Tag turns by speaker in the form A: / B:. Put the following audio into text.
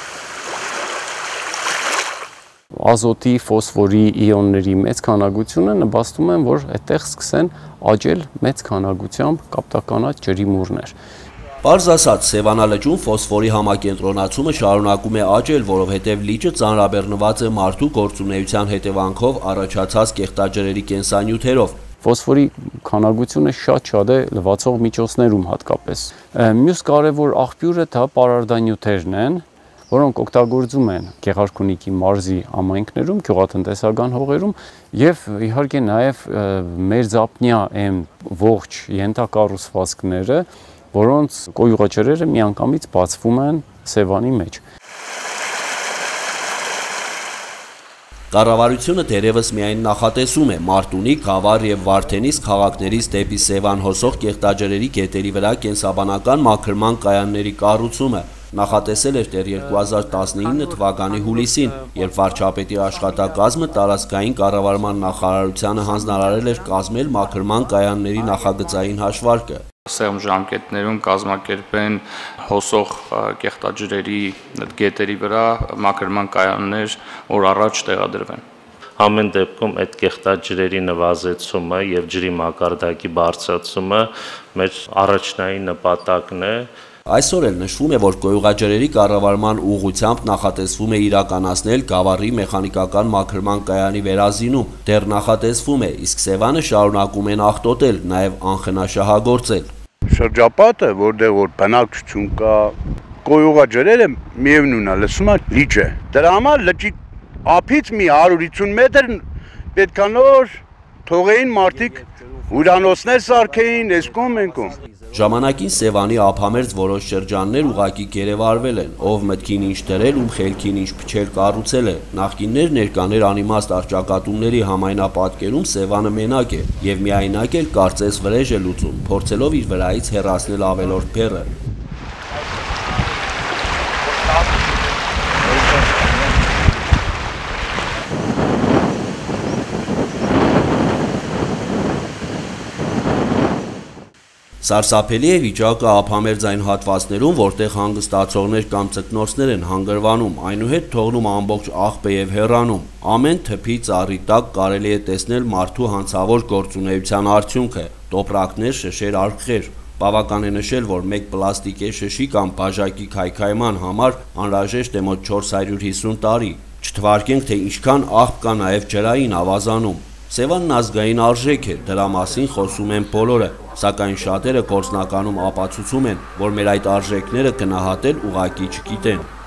A: ազոտի, ֆոսֆորի իոնների մեծ քանակությունը նպաստում են, որ այդտեղ սկսեն աճել մեծ քանակությամբ կապտականած ջրի մուրներ։
B: Պարզ ասած, Սևանալճում ֆոսֆորի համակենտրոնացումը շարունակում է աճել, որովհետև լիճը ծանրաբեռնված է մարդու գործունեության հետևանքով առաջացած կեղտաջրերի կենսանյութերով։
A: Ֆոսֆորի քանակությունը շատ-շատ է լվացող միջոցներում հատկապես։ Մյուս կարևոր աղբյուրը դա պարարտանյութերն են, որոնք օգտագործում են Գեղարքունիքի մարզի ամայնքներում, գյուղատնտեսական հողերում եւ իհարկե նաեւ մեր զապնյա այն ողջ յենթակառուցվածքները, որոնց կոյուղաճրերը միանգամից բացվում են Սևանի մեջ։
B: Կառավարությունը դերևս միայն նախատեսում է Մարտունի, Խավար եւ Վարդենիս քաղաքներից դեպի Սևան հոսող կեղտաջրերի գետերի վրա կենսաբանական մաքրման կայանների կառուցումը, նախատեսել էր դեռ 2019 թվականի հուլիսին, երբ վարչապետի աշխատակազմը տարածքային կառավարման նախարարությանը հանձնարարել էր կազմել մաքրման կայանների նախագծային հաշվարկը։
C: Սեղմ ժամկետներում կազմակերպեն հոսող կեղտաջրերի գետերի վրա մաքրման կայաններ օր առաջ տեղադրվեն
D: ամեն դեպքում այդ կեղտաջրերի նվազեցումը եւ ջրի մակարդակի բարձրացումը մեր առաջնային նպատակն է
B: Այսօր էլ նշվում է, որ գոյուղաջրերի կառավարման ուղղությամբ նախատեսվում է իրականացնել Գավառի մեխանիկական մաքրման կայանի վերազինում։ Դեռ նախատեսվում է, իսկ Սևանը շարունակում են աղտոտել, նաև անխնաշահագործել։
E: Շրջապատը, որտեղ որ բնակչություն կա, գոյուղաջրերը միևնույնն է, լսում է լիճը։ Դրա համար լճի ափից մի 150 մետր պետքա նոր թողեին մարդիկ հյուրանոցներ սարքեին, այս կողմ են կողմ։
B: Ժամանակին Սևանի ափամերձ որոշ շրջաններ ուղակի գերեվարվել են, ով մտքին ինչ դրել, ում խելքին ինչ փչել կառուցել է։ Նախկիններ ներկաներ անիմաստ արճակատումների համայնապատկերում Սևանը մենակ է եւ միայնակ էլ կարծես վրեժ է լուծում, փորձելով իր վրայից հեռացնել ավելորդ բեռը։ Սարսափելի է վիճակը ափամերձ այն հատվածներում, որտեղ հանգստացողներ կամ ծկնորսներ են հանգրվանում, այնուհետ թողնում ամբողջ աղբը եւ հեռանում։ Ամեն թփի ծառի տակ կարելի է տեսնել մարդու հանցավոր գործունեության արդյունքը՝ տոպրակներ, շշեր, արկղեր։ Բավական է նշել, որ մեկ պլաստիկե շշի կամ բաժակի քայքայման համար անհրաժեշտ է մոտ 450 տարի։ Չթվարկենք, թե ինչքան աղբ կա նաև ջրային ավազանում։ Սևանն ազգային արժեք է, դրա մասին խոսում են բոլորը, սակայն շատերը գործնականում ապացուցում են, որ մեր այդ արժեքները գնահատել ուղակի չգիտեն։